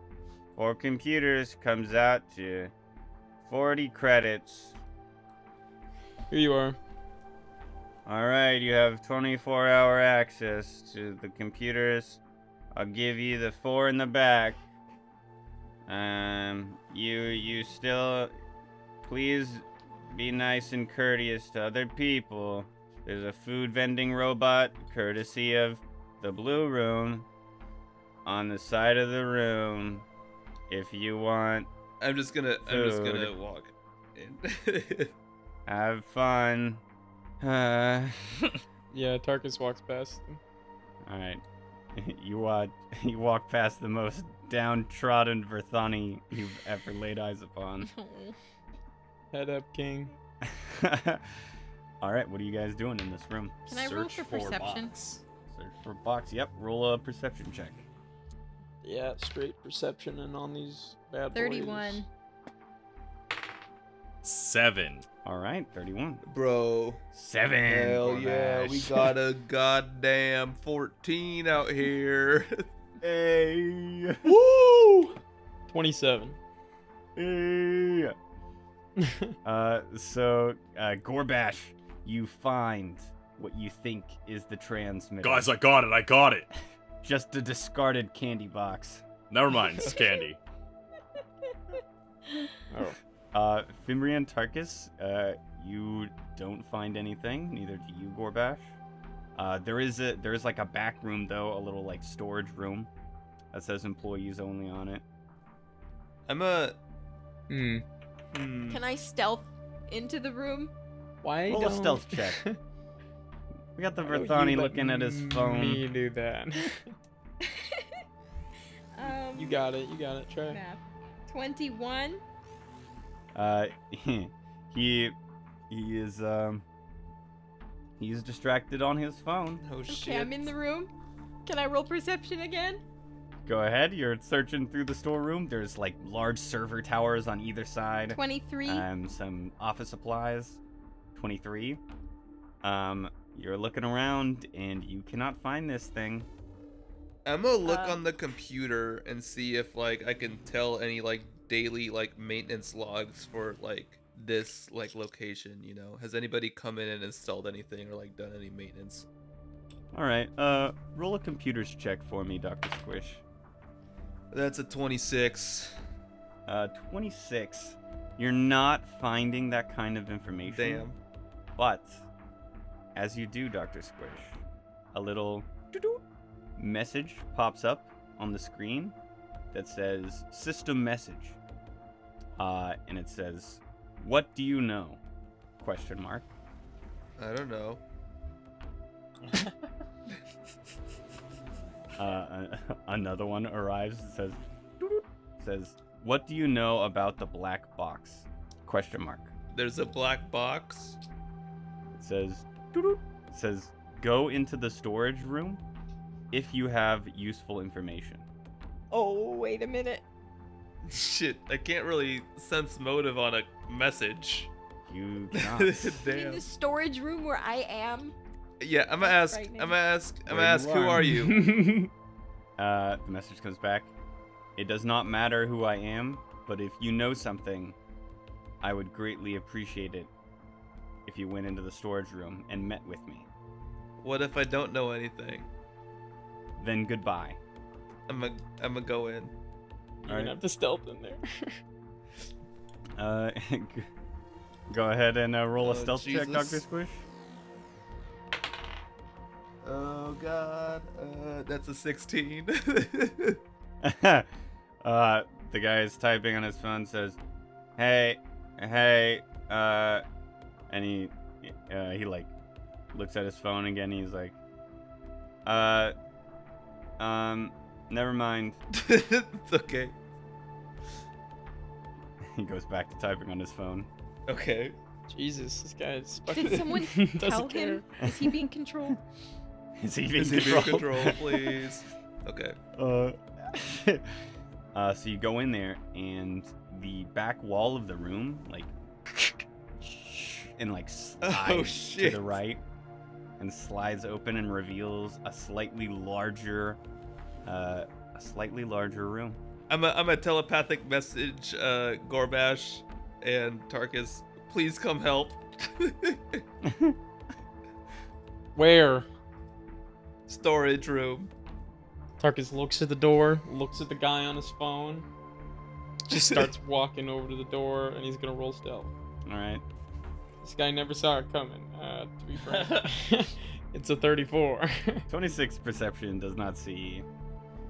Four computers comes out to 40 credits. here you are. All right, you have 24 hour access to the computers. I'll give you the four in the back. Um, you you still please be nice and courteous to other people. There's a food vending robot courtesy of the blue room on the side of the room if you want I'm just gonna. I'm just gonna Food. walk. In. have fun. Uh, Yeah, Tarkus walks past. them. All right. You walk, you walk past the most downtrodden Verthani you've ever laid eyes upon. No. Head up, King. All right, what are you guys doing in this room? Can I roll for perception? box. Search for box. Yep, roll a perception check. Yeah, straight perception and on these bad 31. Seven. All right, 31. Bro. Seven. Oh, Hell yeah, we Gorbash. got a goddamn 14 out here. Hey. Woo! 27. Hey. Uh, so, uh, Gorbash, you find what you think is the transmitter. Guys, I got it. I got it. just a discarded candy box. Never mind. It's candy. Oh. Uh, Fimrian Tarkus, uh, you don't find anything. Neither do you, Gorbash. Uh, there is a there is like a back room though, a little like storage room that says employees only on it. I'm a. Hmm. Hmm. Can I stealth into the room? Why Roll a don't... stealth check. We got the Why don't you Verthani Oh, let looking at his phone. Me do that. Um, you got it. You got it. Try. map. 21. Uh, he he is um he's distracted on his phone. Oh Okay, shit. I'm in the room. Can I roll perception again? Go ahead, you're searching through the storeroom. There's like large server towers on either side. 23. um, some office supplies, 23. Um, you're looking around and you cannot find this thing. I'm gonna look Uh, on the computer and see if like I can tell any like daily like maintenance logs for like this like location. You know, has anybody come in and installed anything or like done any maintenance? All right, uh, roll a computers check for me, Doctor Squish. That's a 26. Uh, 26. You're not finding that kind of information. Damn. But as you do, Dr. Squish, a little doo-doo message pops up on the screen that says system message. Uh, and it says, "What do you know?" question mark. I don't know. Uh, a- another one arrives and says doo-doo, says, "What do you know about the black box?" question mark. There's a black box. It says, "Doo-doo." it says, go into the storage room if you have useful information. Oh, wait a minute. Shit, I can't really sense motive on a message. You cannot. In Damn. the storage room where I am. Yeah, I'm gonna That's ask. I'm frightening. gonna ask. I'm gonna Where ask. Who are you? uh, the message comes back. It does not matter who I am, but if you know something, I would greatly appreciate it if you went into the storage room and met with me. What if I don't know anything? Then goodbye. I'm gonna. I'm gonna go in. You're Alright. gonna have to stealth in there. Uh, go ahead and uh, roll a Oh, stealth check, Doctor Jesus. Squish. Oh God, uh, that's a 16. uh, the guy is typing on his phone says, "Hey, hey," uh, and he uh, he like looks at his phone again. He's like, "Uh, um, never mind." it's okay. He goes back to typing on his phone. Okay. Jesus, this guy is fucking. Did someone doesn't tell care. him? Is he being controlled? Is he being Is he being controlled? controlled, please? Okay. Uh, uh, so you go in there, and the back wall of the room, like, and like slides to shit. the right, and slides open and reveals a slightly larger, uh, a slightly larger room. I'm a, I'm a telepathic message, uh, Gorbash and Tarkus. Please come help. Where? Storage room. Tarkus looks at the door, looks at the guy on his phone, just starts walking over to the door, and he's gonna roll stealth. All right. This guy never saw it coming. Uh, to be frank, it's a 34. 26 perception does not see.